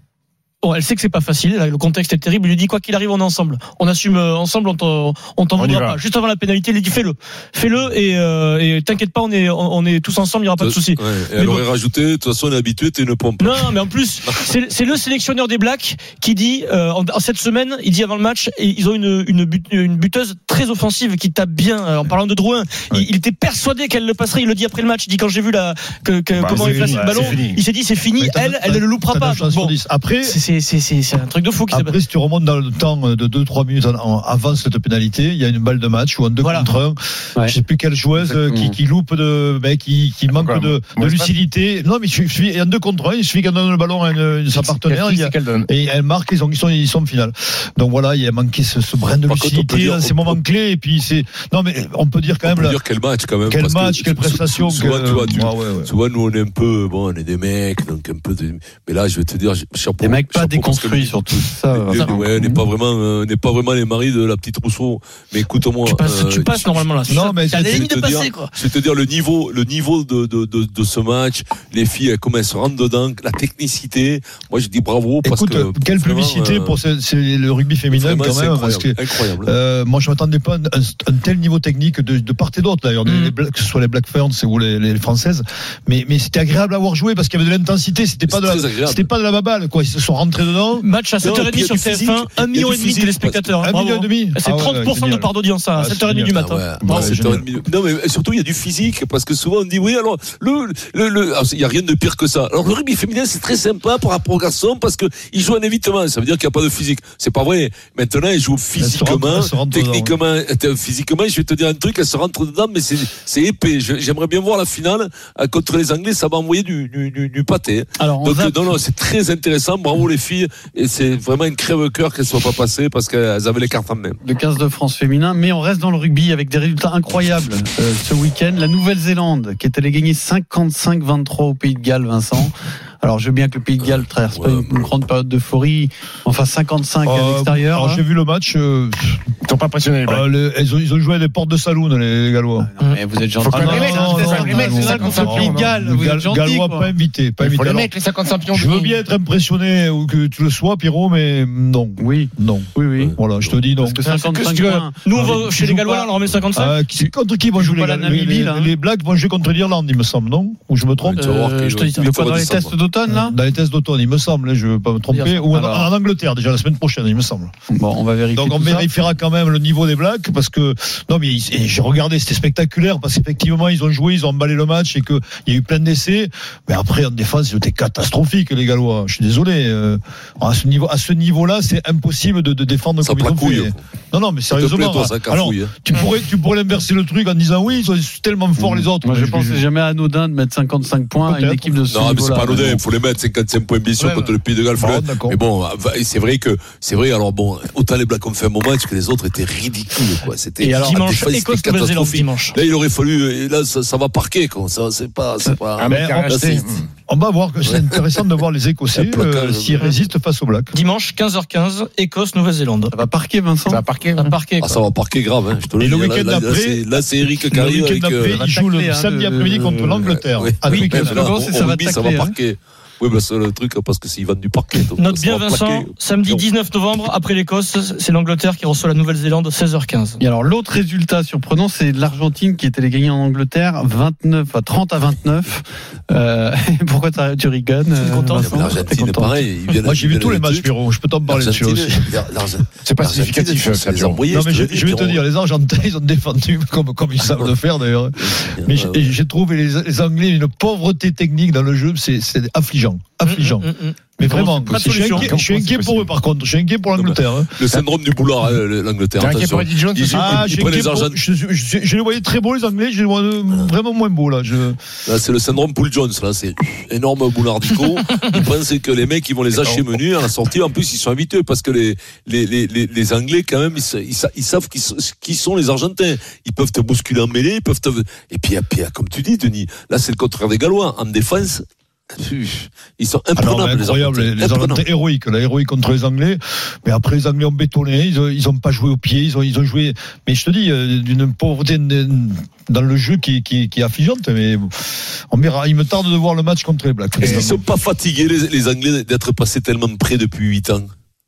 Bon, elle sait que c'est pas facile, là, le contexte est terrible. Il lui dit quoi qu'il arrive, on est ensemble. On assume euh, ensemble, on t'en on t'en On y voudra va. pas. Juste avant la pénalité, il lui dit fais-le, fais-le et euh, et t'inquiète pas, on est on, on est tous ensemble, il y aura pas de souci. Ouais, et elle bon. aurait rajouté, de toute façon, on est habitué, t'es une pompe. Non, mais en plus, c'est c'est le sélectionneur des Blacks qui dit, euh, en, en cette semaine, il dit avant le match, et ils ont une, une, but- une buteuse très offensive qui tape bien. Euh, En parlant de Drouin, il- il, était persuadé qu'elle le passerait. Il le dit après le match. Il dit quand j'ai vu la, que, que- Bah, comment c'est il place fini, le ballon, c'est fini. il s'est dit c'est fini. Mais t'as Elle, neuf- elle ne le loupera t'as pas. neuf chances sur Bon, dix. Après, c'est- c'est c'est- c'est- c'est un truc de fou qui s'est passé. Après, si tu remontes dans le temps de 2-3 minutes en- en- avant cette pénalité, il y a une balle de match ou un 2 Voilà. contre 1. Ouais. Je sais plus quelle joueuse euh, qui, qui loupe de, ben, qui, Ah, qui manque quoi, de, de moi, je lucidité. Non, mais il suffit, et en 2 contre 1, il suffit qu'elle donne le ballon à une- sa partenaire. il y a- qu'elle donne. et elle marque, ils, ont, ils, sont, ils sont en finale. Donc voilà, il a manqué ce, ce brin de Par contre, on peut lucidité dire- dans ces on- moments clés. Et puis c'est. Non, mais on peut dire quand On même. peut là, dire quel match, quand même. Quel parce que match, quelle sou- sou- prestation. Souvent, que- tu vois, tu- Ah ouais, ouais. souvent, nous, on est un peu, bon, on est des mecs, donc un peu de- mais là, je vais te dire, je- chapeau. Les mecs chapeau, pas parce que déconstruits le- surtout. Ah, Ça, le- ça, ouais, on n'est pas vraiment, euh, on n'est pas vraiment les maris de la petite Rousseau. Mais écoute-moi. Tu passes, euh, tu passes normalement là. Non, mais t'as je- des je vais lignes te dépassées dire- quoi. Je vais te dire le niveau, le niveau de, de, de, de ce match, les filles, elles, comment elles se rentrent dedans, la technicité. Moi, je dis bravo parce Écoute, que. quelle vraiment, publicité euh, pour ce- c'est le rugby féminin vraiment, quand c'est même. Parce que incroyable. incroyable. Euh, moi, je m'attendais pas à un, un tel niveau technique de, de part et d'autre, d'ailleurs, des- Mm. les Bla- que ce soit les Black Ferns ou les, les Françaises. Mais, mais c'était agréable à avoir joué parce qu'il y avait de l'intensité. C'était pas, de C'est très la- agréable. c'était pas de la baballe, quoi. Ils se sont rentrés dedans. Match à Non, puis il y a 7h30 sur du physique, TF1, il y a 1,5 du million et demi de physique, téléspectateurs. Un Bravo. million et demi. C'est Ah ouais, 30% de génial. part d'audience à Ah, 7h30 génial. du Ah matin. ouais, Bravo. ouais, c'est génial. un demi- Non mais surtout il y a du physique parce que souvent on dit oui alors le le le alors, il y a rien de pire que ça. Alors le rugby féminin c'est très sympa par rapport aux garçons parce que ils jouent en évitement, ça veut dire qu'il n'y a pas de physique. C'est pas vrai. Maintenant ils jouent physiquement, elles se rentrent dedans, techniquement, euh, physiquement, je vais te dire un truc, elles se rentrent dedans mais c'est c'est épais. Je- J'aimerais bien voir la finale euh, contre les Anglais, ça va envoyer du du du, du pâté. Alors, on Donc zappe. euh, non non, c'est très intéressant, bravo les filles et c'est vraiment une crève cœur qu'elles soient pas passées parce qu'elles avaient les cartes en main. le 15 de France féminin, mais on reste dans le rugby avec des résultats incroyables euh, ce week-end. La Nouvelle-Zélande, qui est allée gagner 55-23 au Pays de Galles, Vincent. Alors, je veux bien que le Pays de Galles traverse pas une, une grande période d'euphorie, enfin 55 à Euh, l'extérieur. alors, hein. j'ai vu le match. euh, Ils t'ont pas impressionné les Blacks. euh, les- ils, ont, ils ont joué à des portes de saloon, les Gallois. Non, mais vous êtes gentil. Faut Ah, pas non, le remettre, non, faut pas le remettre, c'est ça qu'on contre s'en le Pays prend, de Galles, vous êtes Gal- gentil, Gallois quoi. pas invité. Pas Il invité. faut les Alors, mettre, les 55 pions. je veux bien être impressionné ou que tu le sois, Pierrot, mais non. Oui, Non. oui, oui. Voilà, je te dis non. Parce que Non, c'est que 55 ce que- points. Nous, on Alors, va tu chez les joues Gallois, pas- on leur met 55. Ah Ah, Euh, qui- contre qui vont Ils jouer jouent pas les, la Namibie, les- là, hein. les Blacks vont jouer contre l'Irlande, il me semble, non Ou je me trompe Tu vas voir Euh, qu'ils je vont- te dis, ils mais vont pendant les descendre. tests d'au- d'automne, là Dans les tests d'automne, il me semble, hein, je ne veux pas me tromper. Ou en, Alors. en Angleterre, déjà, la semaine prochaine, il me semble. Bon, on va vérifier. Donc on tout ça. vérifiera quand même le niveau des Blacks parce que non mais ils- et j'ai regardé c'était spectaculaire parce qu'effectivement ils ont joué ils ont emballé le match et que il y a eu plein d'essais mais après en défense c'était catastrophique les Gallois je suis désolé euh, à ce niveau à ce niveau là c'est impossible de, de défendre Ça comme ils ont placouille. fait non non mais S'il te sérieusement plaît, toi, ça alors cafouille. hein. tu pourrais tu pourrais l'inverser le truc en disant oui ils sont tellement forts les autres Mmh. Moi, je Mais pense que c'est jamais anodin de mettre 55 points à une Peut-être. équipe de ce Non, mais c'est niveau-là. pas anodin, il faut les mettre, 55 points, bien sûr, Ouais, contre ouais. le Pays de Galles. faut les- Bon, d'accord. Mais bon, c'est vrai que, c'est vrai, alors bon, autant les Blacks ont fait un bon match que les autres étaient ridicules, quoi. C'était, Et alors, la dimanche, défense était Écosse, Nouvelle-Zélande, catastrophique. dimanche. Là, il aurait fallu, et là, ça, ça va parquer, quoi. Ça, c'est pas, c'est pas. Ah, mais t'as on- racheté. là, Hum. on va voir que c'est intéressant de voir les Écossais Un placage. euh, s'ils résistent face aux Blacks Dimanche, 15h15, Écosse, Nouvelle-Zélande. Ça va parquer, Vincent Ça hein. a parqué. Un parquet. Ah, quoi. ça va parquer grave, hein, je te le Et dis. le Là, week-end là, là, d'après- c'est- Là, c'est Eric qui le arrive week-end avec. d'après euh, ils jouent tacler, le hein, samedi de- après-midi contre euh, l'Angleterre Ah, oui. à Oui, Twickenham. mais là, Comment c'est, on- ça on va remet, ça tacler, va hein. parquer. Oui, bah, c'est le truc, parce que s'ils vendent du parquet. donc, Note ça bien va Vincent, plaquer. samedi Non. 19 novembre, après l'Écosse, c'est l'Angleterre qui reçoit la Nouvelle-Zélande 16h15. Et alors l'autre résultat surprenant, c'est l'Argentine qui était les gagnants en Angleterre, 29 à 30 à 29. Euh, pourquoi t'as- tu rigoles Je suis content. euh, Ouais, mais Vincent T'es L'Argentine, content. pareil. ils viennent- Moi, j'ai ils vu viennent tous les avec match des trucs. Ah, Pierrot. Je peux t'en parler dessus L'Argentine, aussi. l'Argentine, C'est pas l'Argentine, significatif, euh, c'est les Fabien. envoyés, Non, je mais te je, le dis, je vais te Pierrot. dire, les Argentins, ils ont défendu comme, comme ils savent le faire d'ailleurs. Mais j'ai- j'ai trouvé les, les Anglais une pauvreté technique dans le jeu, c'est c'est affligeant. Affligeant. Mmh, Mm, mm, mm. Mais Comment vraiment, c'est possible je suis inquiet, je suis Comment c'est inquiet pour eux possible par contre. Je suis inquiet pour l'Angleterre. hein. Le syndrome du boulard, hein, le- l'Angleterre. T'es inquiet attention. pour Eddie Jones Ils- aussi Ah, ils j'ai prennent inquiet les pour- Argentins. je, je- je- je les voyais très beaux les Anglais, je les vois euh, vraiment moins beaux là. Je... Là, c'est le syndrome Poul Jones, là, c'est énorme boulardico. ils pensent que les mecs, ils vont les hacher menus à la sortie. En plus, ils sont habitués parce que les, les, les, les, les Anglais, quand même, ils, sa- ils sa- ils savent qui, sont- qui sont les Argentins. Ils peuvent te bousculer en mêlée, ils peuvent te... Et puis, et puis, comme tu dis, Denis, là, c'est le contraire des Gallois. En défense, ils sont Ah non, imprenables. mais les incroyable, Argentins. les, les Imprenables. Argentins héroïques, la héroïque contre les Anglais. Mais après, les Anglais ont bétonné, ils ont, ils ont pas joué au pied, ils ont, ils ont joué. Mais je te dis, euh, d'une pauvreté euh, dans le jeu qui, qui, qui est affligeante. Mais bon, on verra. Il me tarde de voir le match contre les Blacks. Est-ce qu'ils sont pas fatigués, les, les Anglais, d'être passés tellement près depuis 8 ans